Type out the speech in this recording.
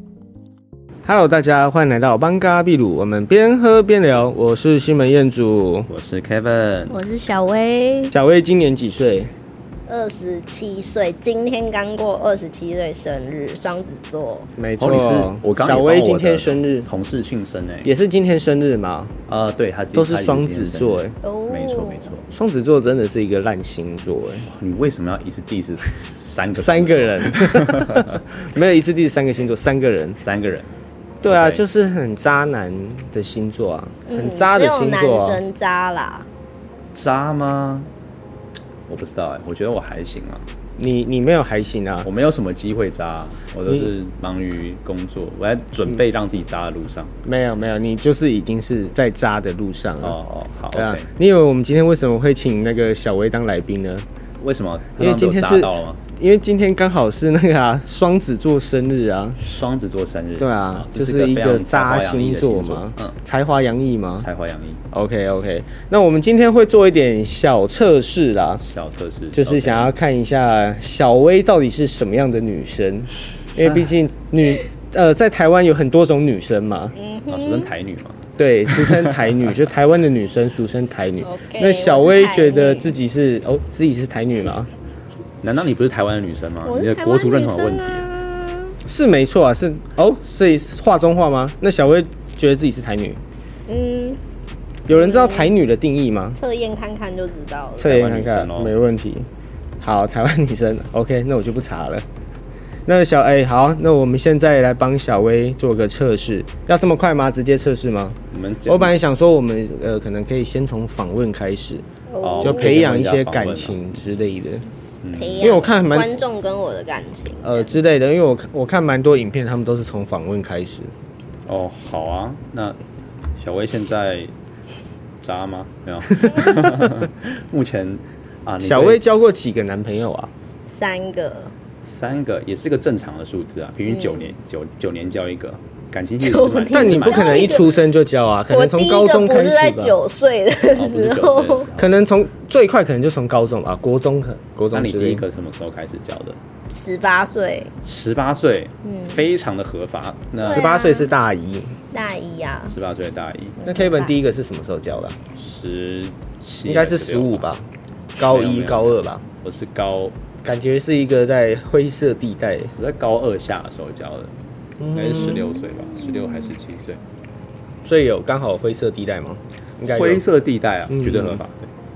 Hello，大家欢迎来到邦嘎秘鲁，我们边喝边聊。我是西门彦祖，我是 Kevin，我是小薇，小薇今年几岁？二十七岁，今天刚过二十七岁生日，双子座。没哦，你是我刚刚也小帮薇我今天的生日，同事庆生哎、也是今天生日吗？啊、对，他自己都是双子座哎、哦没错没错。。双子座真的是一个烂星座 哎、你为什么要一次 diss 三个三个 人，没有一次第三个星座，三个人。三个人？对啊 OK 就是很渣男的星座啊，很嗯，渣的只有星男座、啊。生渣啦，渣吗？我不知道哎、我觉得我还行啊，你你没有还行啊我，没有什么机会渣、我都是忙于工作，我在准备让自己渣的路上。没有没有，你就是已经是在渣的路上了。哦哦，好对啊 OK。你以为我们今天为什么会请那个小薇当来宾呢？为什么？因为今天他是们被我渣到了吗？因为今天刚好是那个啊双子座生日啊，双子座生日。对啊，这就是一非常个渣才华洋溢星的座嘛，嗯嗯，才华洋溢嘛。才华洋溢， OK OK，那我们今天会做一点小测试啦，小测试就是想要看一下小薇到底是什么样的女生，因为毕竟女呃在台湾有很多种女生嘛， OK 啊，俗称台女嘛，对，俗称台女， 就台湾的女生俗称台女。 OK，那小薇觉得我是台女自己是哦自己是台女吗？难道你不是台湾的女生啊吗？我你的是台湾国族认女同有问生题。啊。是没错啊，是哦，所以是画中画吗？那小薇觉得自己是台女，嗯，有人知道台女的定义吗？测验看看就知道了。测验看台湾女看生，哦没问题。好，台湾女生，OK，那我就 不查了。那小哎、好，那我们现在来帮小薇做个测试，要这么快吗？直接测试吗？我们我本来想说，我们呃，可能可以先从访问开始，哦就培养一些可以先从访问啊感情之类的，培养因为我看蛮观众跟我的感情。呃之类的，因为我我看蛮多影片，他们都是从访问开始。哦，好啊，那小薇现在渣吗？没有，目前啊，你嗯小对薇交过几个男朋友啊？三个，三个也是个正常的数字啊，平均九年九九年交一个，感情嗯九也是蛮，哦但你不可能一出生就交啊，可我能第从一高个中不开是始在吧。能岁的哦，不是时九岁的时候 候，可能从最快可能就从高中啊，国中可国那中你之第类一的。个什么时候开始交的？十八岁十八岁，非常的合法。那十对八岁是大一，大一啊，十八岁大一，那 Kevin 第一个是什么时候交的啊？十七应该是十五？吧，高没有一没有高二吧，我是高感觉是一个在灰色地带。我在高二下的时候交的，嗯应该是十六岁吧，十六还是七岁？所以有刚好灰色地带吗？应该有灰，色地带啊，嗯绝对合法，对，